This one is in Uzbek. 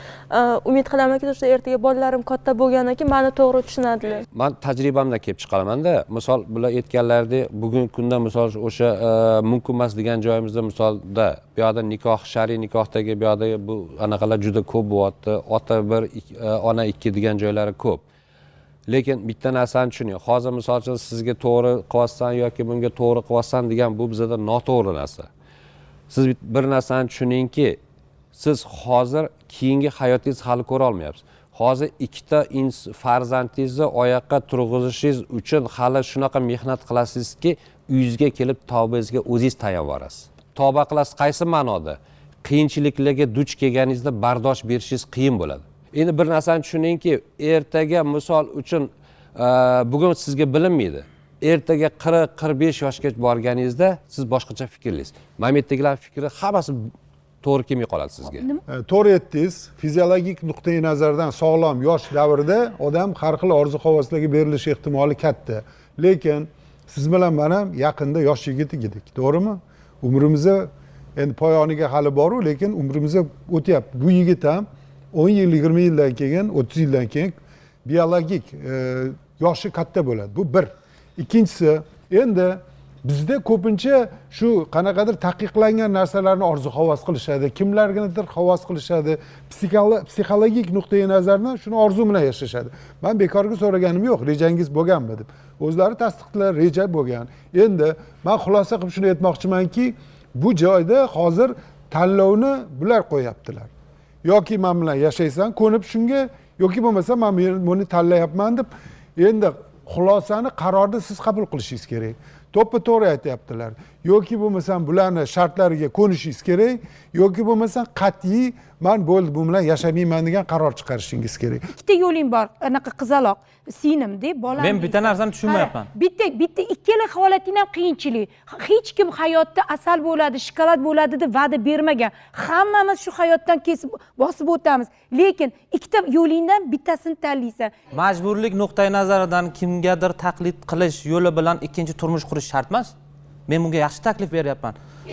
e, umid qilamanki o'sha ertaga bolalarim katta bo'lgandan keyin mani to'g'ri tushunadilar. Man tajribamdan kelib chiqaramanda misol bular aytganlaridek bugungi kunda misol o'sha e, mumkin emas degan joyimizda misolda bu yoqda nikoh shar'iy nikohdagi bu yoqda bu anaqalar juda ko'p bo'lyapti ota bir e, ona ikki degan joylari ko'p. Lekin bitta narsani tushuning hozir misol uchun sizga to'g'ri qilyapsan yoki bunga to'g'ri qilyapsan degan bu bizada noto'g'ri narsa. Siz bir narsani tushuningki siz hozir keyingi hayotingizni hali ko'ra olmayapsiz. Hozir ikkita farzandingizni oyoqqa turg'izishingiz uchun hali shunaqa mehnat qilasizki uyingizga kelib tavbangizga o'zingiz tayyor borasiz tavba qilasiz qaysi ma'noda? Qiyinchiliklarga duch kelganingizda bardosh berishingiz qiyin bo'ladi. Endi bir narsani tushuningki ertaga misol uchun bugun sizga bilinmaydi. Ertaga qirq qirq besh yoshga borganingizda siz boshqacha fikrlaysiz mana bu yerdagilar fikri hammasi to'g'ri kelmay qoladi sizga. E, to'g'ri aytdingiz. Fiziologik nuqtai nazardan sog'lom yosh davrda odam har xil orzu havaslarga berilishi ehtimoli katta. Lekin siz bilan man ham yaqinda yosh yigit edik to'g'rimi? Umrimizni endi poyoniga hali boru lekin umrimiz o'tyapti. Bu yigit ham o'n yil yigirma yildan keyin o'ttiz yildan keyin biologik e, yoshi katta bo'ladi. Bu bir ikkinchisi endi bizda ko'pincha shu qanaqadir taqiqlangan narsalarni orzu havas qilishadi. Kimlarnidir havas qilishadi. Psixolo- psixologik nuqtai nazardan shuni orzu bilan yashashadi. Man bekorga so'raganim yo'q rejangiz bo'lganmi deb. O'zlari tasdiqladilar reja bo'lgan. Endi man xulosa qilib shuni aytmoqchimanki bu joyda hozir tanlovni bular qo'yyaptilar yoki man bilan yashaysan ko'nib shunga yoki bo'lmasa man buni tanlayapman deb. Endi xulosani qarorni siz qabul qilishingiz kerak. To'ppa to'g'ri aytyaptilar. Yoki bo'lmasam bularni shartlariga ko'nishingiz kerak yoki bo'lmasam qat'iy man bo'ldi bu bilan yashamayman degan qaror chiqarishingiz kerak ikkita yo'ling bor anaqa qizaloq singlimda bolam Men bitta narsani tushunmayapman. Bitta bitta ikkala holating ham qiyinchilik hech kim hayotda asal bo'ladi shokolad bo'ladi deb va'da bermagan hammamiz shu hayotdan kesib bosib o'tamiz lekin ikkita yo'lingdan bittasini tanlaysan majburlik nuqtai nazaridan kimgadir taqlid qilish yo'li bilan ikkinchi turmush qurish shart emas men bunga yaxshi taklif beryapman.